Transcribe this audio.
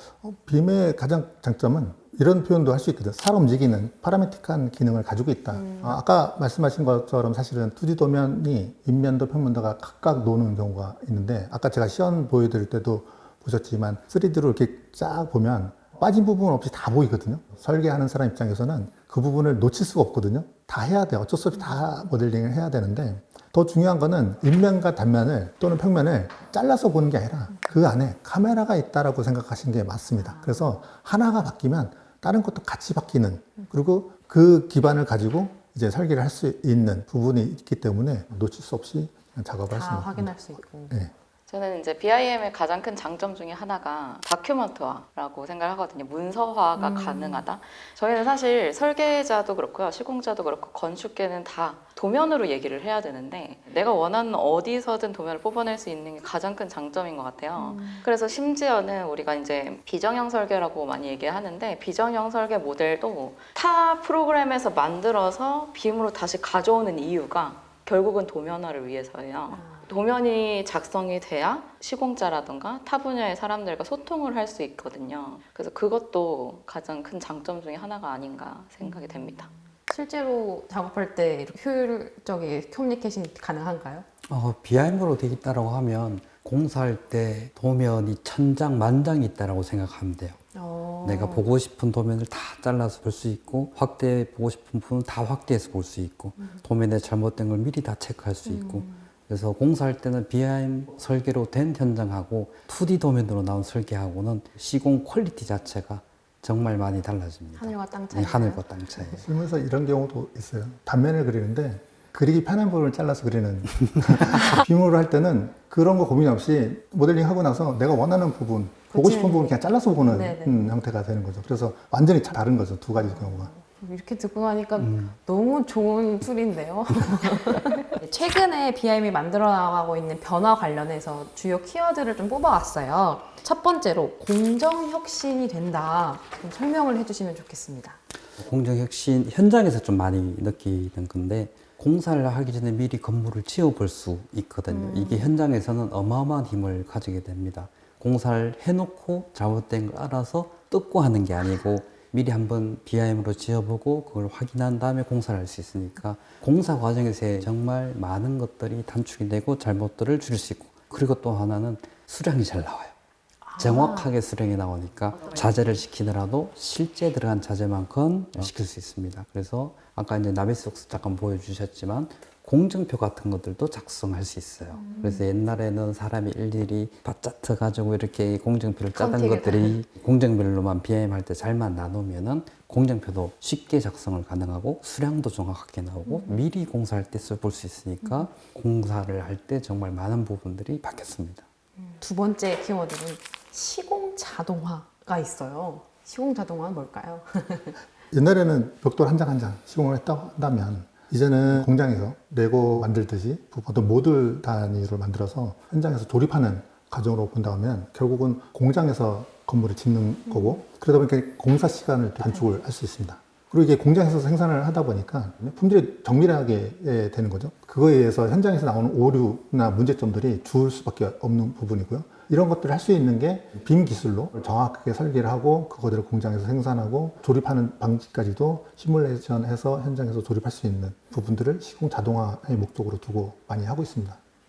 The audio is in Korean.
어, 빔의 가장 장점은 이런 표현도 할 수 있거든. 살 움직이는 파라메틱한 기능을 가지고 있다. 아, 아까 말씀하신 것처럼 사실은 2D 도면이 인면도 평면도가 각각 노는 경우가 있는데 아까 제가 시연 보여드릴 때도 보셨지만 3D로 이렇게 쫙 보면 빠진 부분 없이 다 보이거든요. 설계하는 사람 입장에서는 그 부분을 놓칠 수가 없거든요. 다 해야 돼. 어쩔 수 없이 다 모델링을 해야 되는데 더 중요한 거는 인면과 단면을 또는 평면을 잘라서 보는 게 아니라 그 안에 카메라가 있다라고 생각하시는 게 맞습니다. 그래서 하나가 바뀌면 다른 것도 같이 바뀌는 그리고 그 기반을 가지고 이제 설계를 할 수 있는 부분이 있기 때문에 놓칠 수 없이 작업을 할수다 있는 확인할 수 있고. 네. 저는 이제 BIM의 가장 큰 장점 중에 하나가 다큐먼트화라고 생각을 하거든요. 문서화가 가능하다. 저희는 사실 설계자도 그렇고요. 시공자도 그렇고 건축계는 다 도면으로 얘기를 해야 되는데 내가 원하는 어디서든 도면을 뽑아낼 수 있는 게 가장 큰 장점인 것 같아요. 그래서 심지어는 우리가 이제 비정형 설계라고 많이 얘기하는데 비정형 설계 모델도 타 프로그램에서 만들어서 빔으로 다시 가져오는 이유가 결국은 도면화를 위해서예요. 도면이 작성이 돼야 시공자라든가 타 분야의 사람들과 소통을 할 수 있거든요. 그래서 그것도 가장 큰 장점 중에 하나가 아닌가 생각이 됩니다. 실제로 작업할 때 이렇게 효율적인 커뮤니케이션이 가능한가요? 어, 비하임으로 되어 있다고 하면 공사할 때 도면이 천장 만장이 있다라고 생각하면 돼요. 어. 내가 보고 싶은 도면을 다 잘라서 볼 수 있고 확대 보고 싶은 부분 다 확대해서 볼 수 있고 도면에 잘못된 걸 미리 다 체크할 수 있고 그래서 공사할 때는 비하임 설계로 된 현장하고 2D 도면으로 나온 설계하고는 시공 퀄리티 자체가 정말 많이 달라집니다. 하늘과 땅 네, 차이. 하늘과 땅 차이. 실무에서 이런 경우도 있어요. 단면을 그리는데 그리기 편한 부분을 잘라서 그리는 빔으로 할 때는 그런 거 고민 없이 모델링 하고 나서 내가 원하는 부분 보고 싶은. 부분 그냥 잘라서 보는 네네. 음, 형태가 되는 거죠. 그래서 완전히 다른 거죠. 두 가지 경우가. 이렇게 듣고 나니까 음. 너무 좋은 툴인데요. 최근에 BIM이 만들어 나가고 있는 변화 관련해서 주요 키워드를 좀 뽑아왔어요. 첫 번째로 공정 혁신이 된다. 좀 설명을 해주시면 좋겠습니다. 공정혁신 현장에서 좀 많이 느끼는 건데 공사를 하기 전에 미리 건물을 지어볼 수 있거든요. 이게 현장에서는 어마어마한 힘을 가지게 됩니다. 공사를 해놓고 잘못된 걸 알아서 뜯고 하는 게 아니고 미리 한번 BIM으로 지어보고 그걸 확인한 다음에 공사를 할 수 있으니까 공사 과정에서 정말 많은 것들이 단축이 되고 잘못들을 줄일 수 있고 그리고 또 하나는 수량이 잘 나와요. 정확하게 수량이 나오니까 자재를 시키더라도 실제 들어간 자재만큼 시킬 수 있습니다. 그래서 아까 이제 나비스옥스 잠깐 보여주셨지만 공정표 같은 것들도 작성할 수 있어요. 그래서 옛날에는 사람이 일일이 밭자트 가지고 이렇게 공정표를 짜던 것들이 공정별로만 BIM 할 때 잘만 나누면은 공정표도 쉽게 작성을 가능하고 수량도 정확하게 나오고 미리 공사할 때볼수 있으니까 공사를 할 때 정말 많은 부분들이 바뀌었습니다. 두 번째 키워드는 시공 자동화가 있어요. 시공 자동화는 뭘까요? 옛날에는 벽돌 한 장 한 장 시공을 했다고 한다면 이제는 공장에서 레고 만들듯이 어떤 모듈 단위로 만들어서 현장에서 조립하는 과정으로 본다 하면 결국은 공장에서 건물을 짓는 거고 그러다 보니까 공사 시간을 단축을 할 수 있습니다. 그리고 이게 공장에서 생산을 하다 보니까 품질이 정밀하게 되는 거죠. 그거에 의해서 현장에서 나오는 오류나 문제점들이 줄 수밖에 없는 부분이고요. 이런 것들을 할 수 있는 게 빔 기술로 정확하게 설계를 하고 그거대로 공장에서 생산하고 조립하는 방식까지도 시뮬레이션해서 현장에서 조립할 수 있는 부분들을 시공 자동화의 목적으로 두고 많이 하고 있습니다.